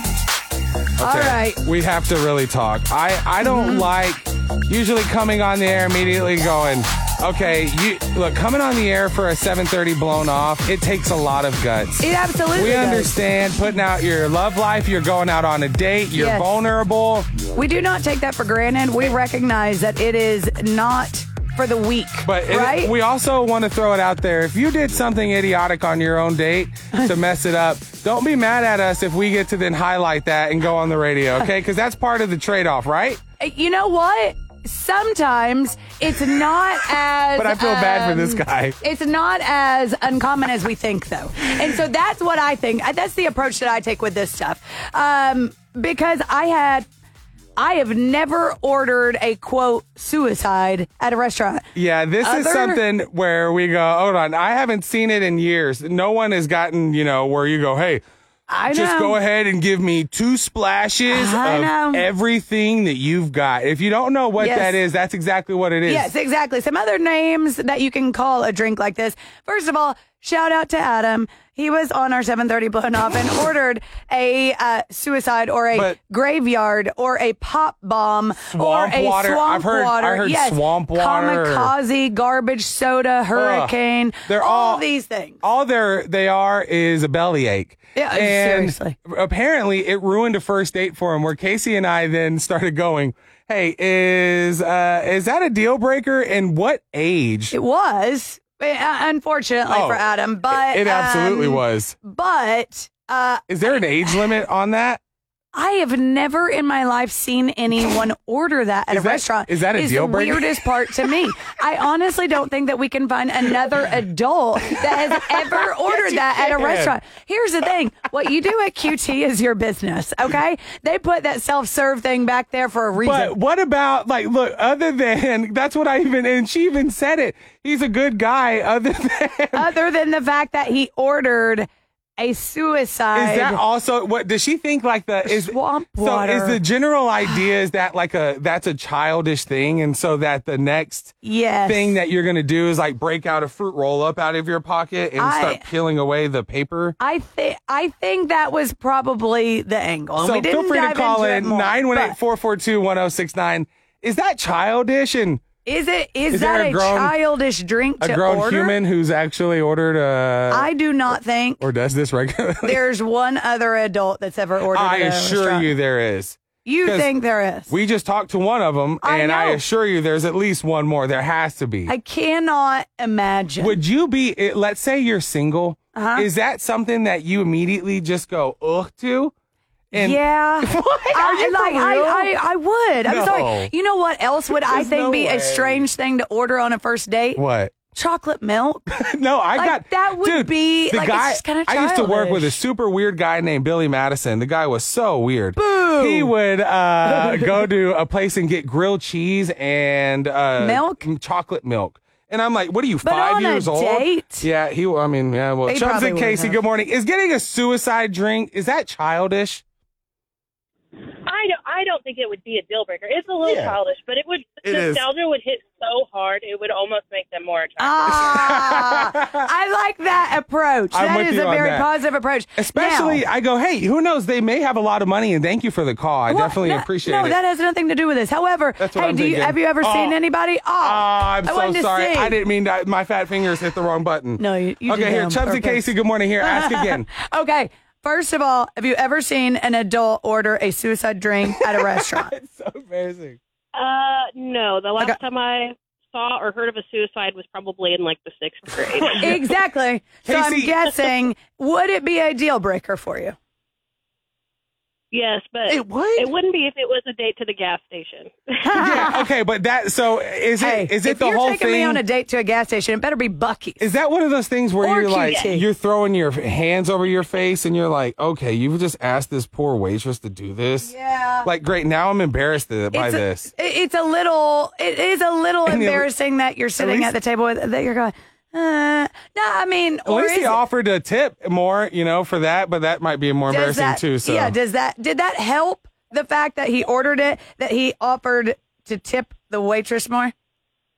Okay. All right. Mm-hmm. We have to really talk. I, I don't like usually coming on the air immediately going, okay, you look, coming on the air for a 730 blown off, it takes a lot of guts. It absolutely we does. understand putting out your love life, you're going out on a date, you're Yes. vulnerable. We do not take that for granted. We recognize that it is not for the weak, But it- right? we also want to throw it out there. If you did something idiotic on your own date to mess it up, don't be mad at us if we get to then highlight that and go on the radio, okay? Because that's part of the trade off, right? Uh, you know what? Sometimes it's not as. But I feel bad for um, this guy. It's not as uncommon as we think, though. And so that's what I think. I- That's the approach that I take with this stuff. Um, because I had. I have never ordered a quote suicide at a restaurant. Yeah, this is Other- something where we go, hold on, I haven't seen it in years. No one has gotten, you know, where you go, hey, I just know. go ahead and give me two splashes I of know. everything that you've got. If you don't know what Yes. that is, that's exactly what it is. Yes, exactly. Some other names that you can call a drink like this. First of all, shout out to Adam. He was on our 7:30 blown off and ordered a uh, suicide or a But- graveyard or a pop bomb or Swamp a water. swamp I've heard- I water. heard yes, swamp water. kamikaze, garbage soda, hurricane. They're all- these things. All they're, they are is a bellyache. Yeah, and seriously. apparently it ruined a first date for him where Casey and I then started going, hey, is, uh, is that a deal breaker and what age? It was uh, unfortunately Oh, for Adam, but it, it absolutely um, was. But uh, Is there an age limit on that? I have never in my life seen anyone order that at Is a that- restaurant. is that a deal breaker? The weirdest part to me. I honestly don't think that we can find another adult that has ever ordered you that at can. a restaurant. Here's the thing: what you do at QT is your business. Okay, they put that self-serve thing back there for a reason. But what about like look other than that's what I even and she even said it. He's a good guy other than other than the fact that he ordered a Is suicide. that also what does she think like the is Swamp So is water. the general idea is that like a that's a childish thing and so that the next yes. thing that you're going to do is like break out a fruit roll up out of your pocket and I- start peeling away the paper? I think I think that was probably the angle. And So Um, we didn't feel free to dive call into in it more, 918 but- 442 1069. Is that childish and Is it is, Is there that a a, grown- childish drink a to grown order? human who's actually ordered a I do not think or does this regularly? there's one other adult that's ever ordered. I at a assure restaurant. you there is. You 'cause think there is? We just talked to one of them, I and I, know. assure you there's at least one more. There has to be. I cannot imagine. Would you be, it- let's say you're single, Uh-huh. is that something that you immediately just go, ugh, to? And yeah. Are I, you like for real? I, I I would. I'm No. sorry. You know what else would I There's think no be way. a strange thing to order on a first date? what? Chocolate milk. No, I Like, got that would dude, be- the like, it's guy. just kinda I used to work with a childish. super weird guy named Billy Madison. The guy was so weird. Boo. He would uh, go to a place and get grilled cheese and uh, Milk? m- chocolate milk. And I'm like, what are you, But five on a years old? date? Yeah, he. I mean, yeah. Well, They Chubbs probably and wouldn't Casey. have. Good morning. Is getting a suicide drink is that childish? I don't. I don't think it would be a deal breaker. It's a little Yeah. childish, but it would. It is. nostalgia would hit so hard, it would almost make them more attractive. Ah, I like that approach. I'm That with is you a on very that. positive approach. Especially, Now- I go, hey, who knows? They may have a lot of money, and thank you for the call. I Well, definitely no, appreciate no, it. that has nothing to do with this. However, That's what hey, I'm do you, thinking. have you ever Oh. seen anybody? Oh, Ah, I'm I wanted so to sorry. see. I didn't mean to, my fat fingers hit the wrong button. No, you- you okay, did that here, on Chubbs and purpose. Casey. Good morning. Here, ask again. Okay. First of all, have you ever seen an adult order a suicide drink at a restaurant? it's so embarrassing. Uh, no. The last Okay. time I saw or heard of a suicide was probably in like the sixth grade. exactly. So I'm Casey. guessing, would it be a deal breaker for you? yes, but It would? It wouldn't be if it was a date to the gas station. yeah. Okay, but that. So is it? Is Hey, it if the you're whole taking thing? me on a date to a gas station, it better be Bucky's. is that one of those things where Or you're like QT? you're throwing your hands over your face and you're like, okay, you've just asked this poor waitress to do this. Yeah. Like, great. Now I'm embarrassed th- by it's a, this. it- It's a little. It is a little And at le- embarrassing that you're sitting least- at, the table with, that you're going. Uh, no, I mean, At or least is he it- offered a tip more, you know, for that, but that might be more Does embarrassing that- too. So yeah, does that did that help the fact that he ordered it that he offered to tip the waitress more?